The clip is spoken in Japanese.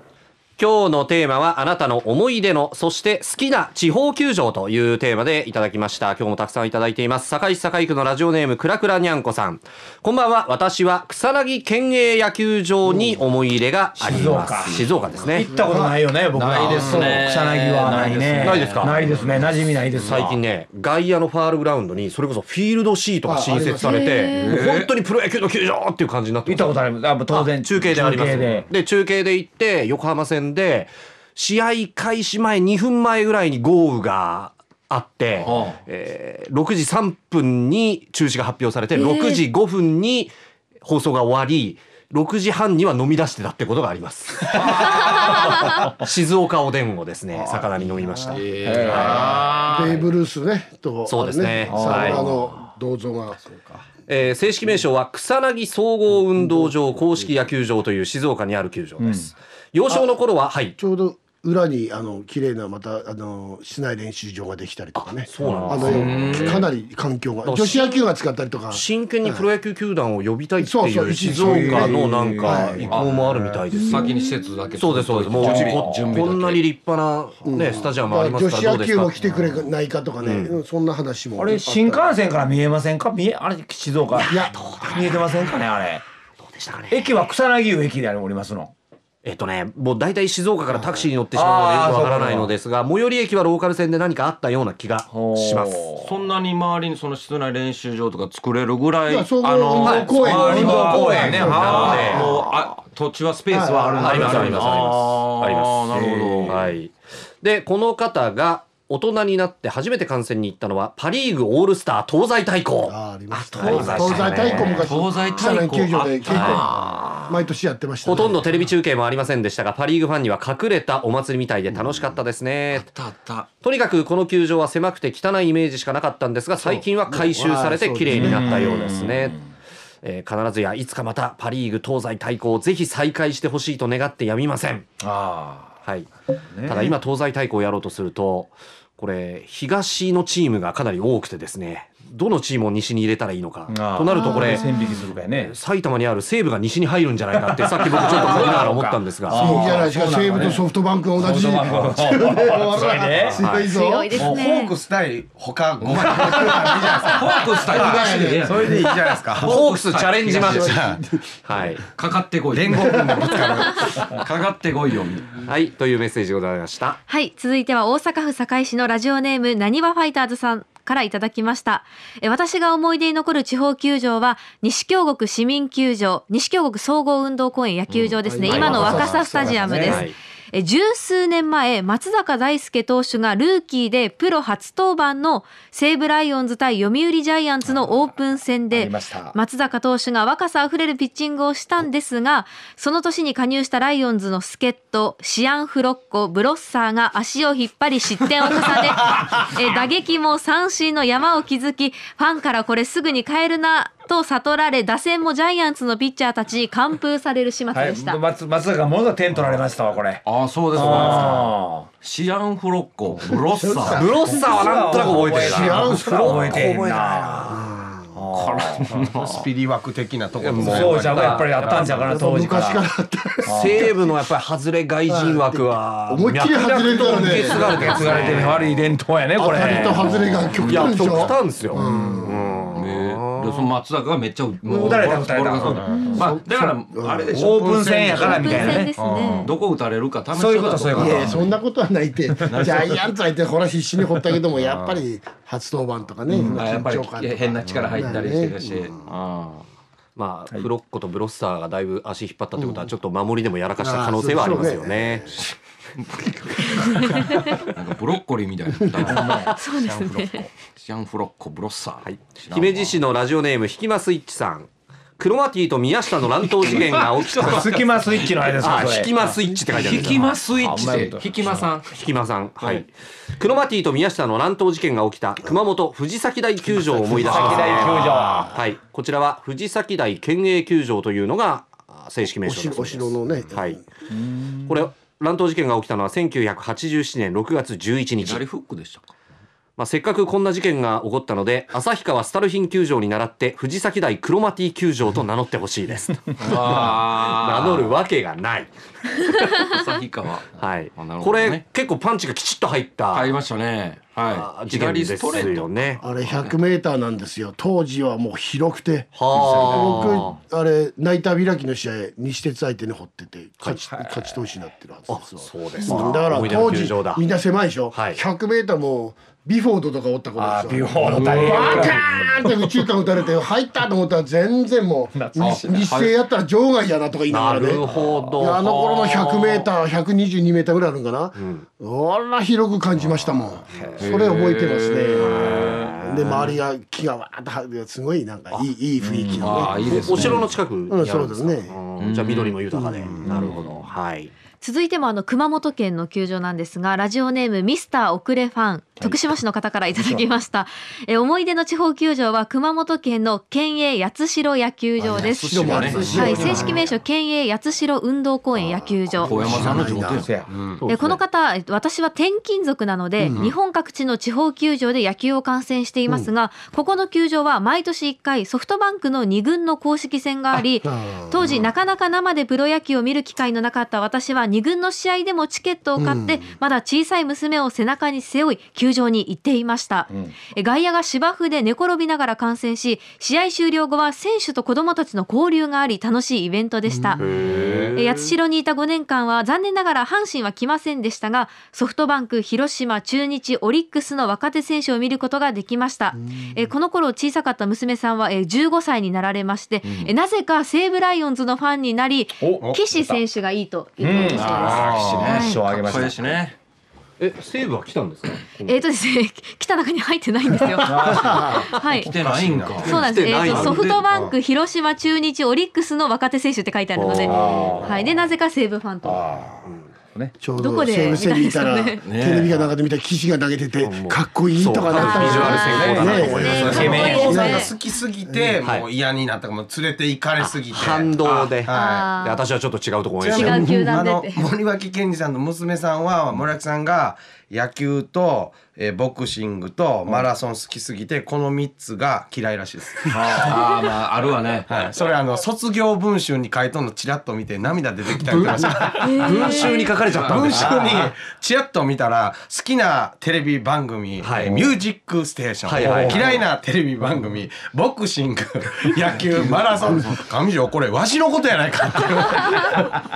今日のテーマはあなたの思い出のそして好きな地方球場というテーマでいただきました今日もたくさんいただいています堺市堺区のラジオネームくらくらにゃんこさんこんばんは私は草薙県営野球場に思い入れがあります静岡ですね行ったことないよね、僕は。ないでそすねう草薙はないね。ないですかないですね。馴染みないですわ。最近ね外野のファールグラウンドにそれこそフィールドシートが新設されてもう本当にプロ野球の球場っていう感じになって行っますたことある。あ当然。中継であります中継でで中継で行って横浜戦で試合開始前2分前ぐらいに豪雨があって、はあえー6時3分に中止が発表されて、ええ6時5分に放送が終わり6時半には飲み出してたってことがあります静岡おでんをですね魚に飲みました、えベーブ・ルースねとそうですねあれはいあの銅像がそうかえー正式名称は草薙総合運動場公式野球場という静岡にある球場です、幼少の頃ははいちょうど裏にあの綺麗なまたあの室内練習場ができたりとかねそうなんですあのかなり環境が女子野球が使ったりとか真剣にプロ野球球団を呼びたいってそういそうう静岡のなんかはい意向もあるみたいですーよ。先に施設だけそうですそうです。もううちこ準備こんなにだけ立派なねスタジアムありま女すからどうで子野す球かも。来てくれないかとかね、うんそんな話もあれ、新幹線から見えませんか見え、あれ、静岡。いや、見えてませんかね、あれ。どうでしたかね。駅は草薙湯駅でありおりますの。えっとね、もう大体静岡からタクシーに乗ってしまうのでよくわからないのですが、最寄り駅はローカル線で何かあったような気がします。そんなに周りにその室内練習場とか作れるぐらいいや総合運動公園周りは運動公園ねなのではいもうあ土地はスペースはあるんだありますありますありますあーなるほどはい。でこの方が大人になって初めて観戦に行ったのはパ・リーグオールスター東西対抗。あありましたあねりましたね東西対抗昔東西草対薙抗球場で結あ構毎年やってました、ね、ほとんどテレビ中継もありませんでしたが、パ・リーグファンには隠れたお祭りみたいで楽しかったですね。たあったとにかくこの球場は狭くて汚いイメージしかなかったんですが、最近は改修されて綺麗になったようですね。えー必ずやいつかまたパ・リーグ東西対抗をぜひ再開してほしいと願ってやみません。あはい、ただ今東西対抗やろうとするとこれ東のチームがかなり多くてですねどのチームを西に入れたらいいのかあーとなるとこれ線引きするかやね。埼玉にある西武が西に入るんじゃないかってさっき僕ちょっと思いながら思ったんですが。いいじゃないですか西武とソフトバンクが同じソフトバンクが 強いね 強いぞ強いですもうホーねクス対他5枚いいじゃホークス対東でないですかそれでいいじゃないですかホークスチャレンジマッチ。はい。かかってこい連合軍もぶつかるかかってこいよみたいなはい。というメッセージでございました。はい続いては大阪府堺市のラジオネームなにわファイターズさんからいただきましたえ私が思い出に残る地方球場は西京極市民球場西京極総合運動公園野球場ですね、うん今の若狭スタジアムです、はいえ十数年前松坂大輔投手がルーキーでプロ初登板の西武ライオンズ対読売ジャイアンツのオープン戦で松坂投手が若さあふれるピッチングをしたんですがその年に加入したライオンズの助っ人シアン・フロッコブロッサーが足を引っ張り失点を 重ねえ打撃も三振の山を築きファンからこれすぐに変えるなと悟られ打線もジャイアンツのピッチャーたちに完封される始末はいでした。、松松坂もが点取られましたわ、これ。ああそうですかあシアンフロッコブロッサーブロッサーはなんとなく覚えてるな。知らんすあ。か覚えてんな。スピリ枠的なところもそうじゃうやっぱりあったんじゃうから当時から。昔からあった西武のやっぱり外れ外人枠は。思いっきり外れるから脈々とね受け継がれてます受け継がれてる悪い伝統やねこ当れ。たりと外れが極いや端でし極ょ端ですよ。ねでその松坂がめっちゃも打たれた打たれたボールがそうだまあだからあれでしょオープン戦やからみたいなオープン戦ねです。ねどこ打たれるか試しそういうことそういうこいとやそんなことはないって ジャイアンツ相手ほら必死に掘ったけどもやっぱり初登板とかね、あやっ緊ぱり張感とか変な力入ったりしてたし、まあ、フロッコとブロッサーがだいぶ足引っ張ったってことは、ちょっと守りでもやらかした可能性はありますよね。なんかブロッコリーみたいな。そうですね。シアンフロッコブロッサー。はい。姫路市のラジオネーム、ひきますいっちさん。クロマティと宮下の乱闘事件が起き た。隙間スイッチの間ですかあ、それ。ひきますいっちって書いてある。引きまスイッチあお前でのこと引きまさん。ひきまさん、はい。クロマティと宮下の乱闘事件が起きた熊本藤崎大球場を思い出します、ね。大球場。はい、こちらは藤崎大県営球場というのがあ正式名お称城だそうおです。城のね、はい。これ乱闘事件が起きたのは1987年6月11日左。フックでしたか。まあ、せっかくこんな事件が起こったので旭川スタルヒン球場に倣って藤崎台クロマティ球場と名乗ってほしいです 名名乗るわけがない、旭川はいあなるこほどねれ結構パンチがきちっと入った、入りましたねはあい事件で左スすトレーよトね。あれ100メーターなんですよ当時はもう広くて僕はあれナイター開きの試合西鉄相手に掘ってて勝ち,、勝ち投手になってるはずあ。あですわそうですうんだから思い出の当球時場だ。みんな狭いでしょ、はい100メーターもビフォードとかおったことですよビフォード大変バカーンって宇宙間打たれて入ったと思ったら全然もう懐か日日生やったら場外やなとか言いながならねるほいど。やあの頃の100メーター122メーターぐらいあるんかな、あら広く感じましたもんそれ覚えてますねで周りが木がわーっとはすごいなんかいいいい雰囲気あのあねいいですおね城の近くにあうるんんですそかうですねうんじゃあ緑も豊かで。なるほど。はい。続いてもあの熊本県の球場なんですがラジオネームミスター遅れファン徳島市の方からいただきました、え思い出の地方球場は熊本県の県営八代野球場です白も八代厚いしはい、正式名称県営八代運動公園野球場小山さんの地元せややうんえこの方え私は転勤族なので、日本各地の地方球場で野球を観戦していますが、ここの球場は毎年1回ソフトバンクの2軍の公式戦があり当時なかなか生でプロ野球を見る機会のなかった私は2軍の試合でもチケットを買って、まだ小さい娘を背中に背負い球場に行っていました、え外野が芝生で寝転びながら観戦し試合終了後は選手と子どもたちの交流があり楽しいイベントでした、えー八代にいた5年間は残念ながら阪神は来ませんでしたがソフトバンク広島中日オリックスの若手選手を見ることができました、えーこの頃小さかった娘さんは、えー15歳になられまして、えーなぜか西武ライオンズのファンになりお岸選手がいいと言っているそうです、ああーあ岸一ね生あげましたかっこいいですねえ西武は来たんですか。えーとですね 来た中に入ってないんですよはい来てないんかそうなんです。え来てないーのとソフトバンク、広島、中日、オリックスの若手選手って書いてあるので、はい。でなぜか西武ファンと。ちょうどこどで西武戦にいたら見たテんですねレビが中で見た岸が投げててかっこいいとかなったビジュアル成功だなと思いまねすねイケね。メンをなんかね好きすぎて、はいもう嫌になったかも連れて行かれすぎて反動で。ではあー私はちょっと違うとこ応い援してる違う球団であの森脇健児さんの娘さんは森脇さんが野球と、えーボクシングとマラソン好きすぎてこの3つが嫌いらしいです、ああまああるわねはい、それあの卒業文集に書いとんのチラッと見て涙出てきたりとかした文集に書かれちゃったんで文す章。にチラッと見たら好きなテレビ番組「はいえーミュージックステーション」はいはいはい嫌いなテレビ番組「ボクシング」「野球」「マラソン」「上条これわしのことやないか」